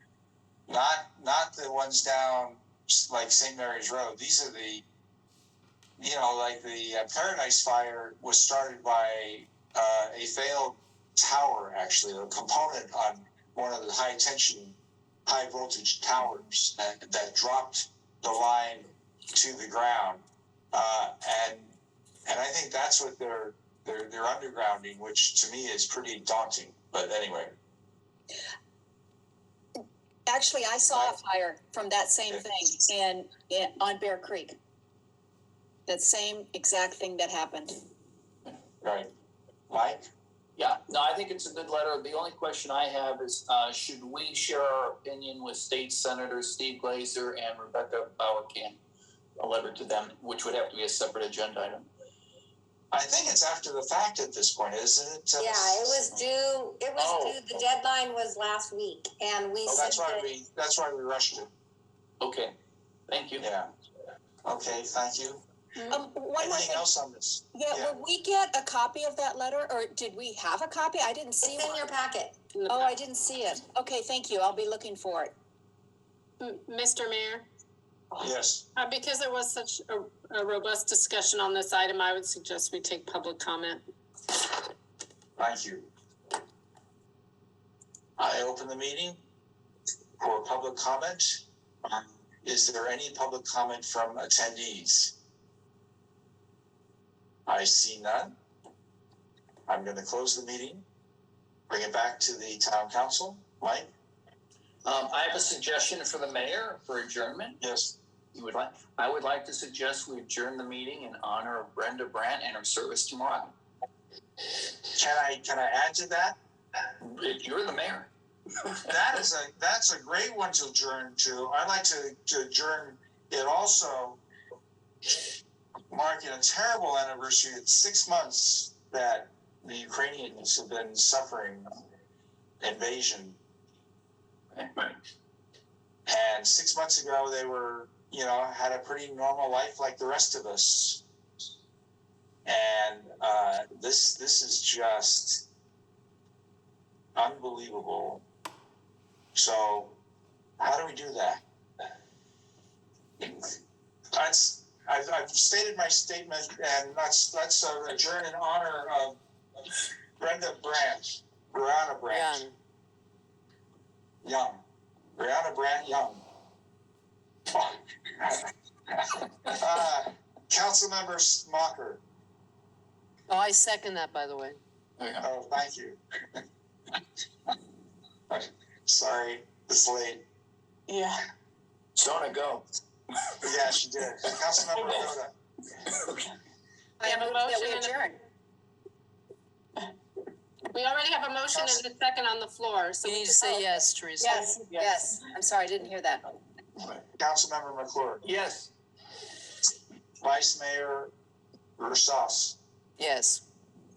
Not, not the ones down like St. Mary's Road. These are the, you know, like the uh, Paradise Fire was started by uh, a failed tower, actually, a component on one of the high tension, high voltage towers that, that dropped the line to the ground. Uh, and, and I think that's what they're, they're they're undergrounding, which to me is pretty daunting. But anyway, Actually, I saw a fire from that same thing in, in on Bear Creek. That same exact thing that happened. right, Mike, Yeah, no, I think it's a good letter. The only question I have is, uh, should we share our opinion with State Senators Steve Glazer and Rebecca Bauercan? A letter to them, which would have to be a separate agenda item. I think it's after the fact at this point, isn't it? Yeah, it was due, it Oh. was due, the deadline was last week and we Oh, that's why sent it. we that's why we rushed it. Okay, thank you. Yeah. Okay, thank you. Um, one more Anything thing. else on this? yeah. Yeah, will we get a copy of that letter or did we have a copy? I didn't see It's in one. your packet. Oh, I didn't see it. Okay, thank you. I'll be looking for it. M- Mr. Mayor, Yes. uh, because there was such a, a robust discussion on this item, I would suggest we take public comment. Thank you. I open the meeting for public comment. Um, Is there any public comment from attendees? I see none. I'm going to close the meeting, bring it back to the town council. Mike? Um, I have a suggestion for the mayor for adjournment. Yes. You would like, I would like to suggest we adjourn the meeting in honor of Brenda Brandt and her service to Marvin. Can I, can I add to that? If you're the mayor. That is a, that's a great one to adjourn to. I'd like to, to adjourn it also marking a terrible anniversary. It's six months that the Ukrainians have been suffering invasion. Right. And six months ago, they were, you know, had a pretty normal life like the rest of us. And uh, this this is just unbelievable. So, how do we do that? That's I've, I've stated my statement, and let's let's uh, adjourn in honor of Brenda Branch, Brianna Branch, Young. Brianna Brandt Young. uh, Councilmember Smocker. Oh, I second that, by the way. There you go. Oh, thank you. Sorry, it's late. Yeah. Donna, go. Yeah, she did. Councilmember Rhoda. We have a That motion we and a- adjourn. We already have a motion and a second on the floor, so You we need to just, say yes, Teresa. Yes, yes. I'm sorry, I didn't hear that. Councilmember McClure. Yes. Vice Mayor Russos. Yes.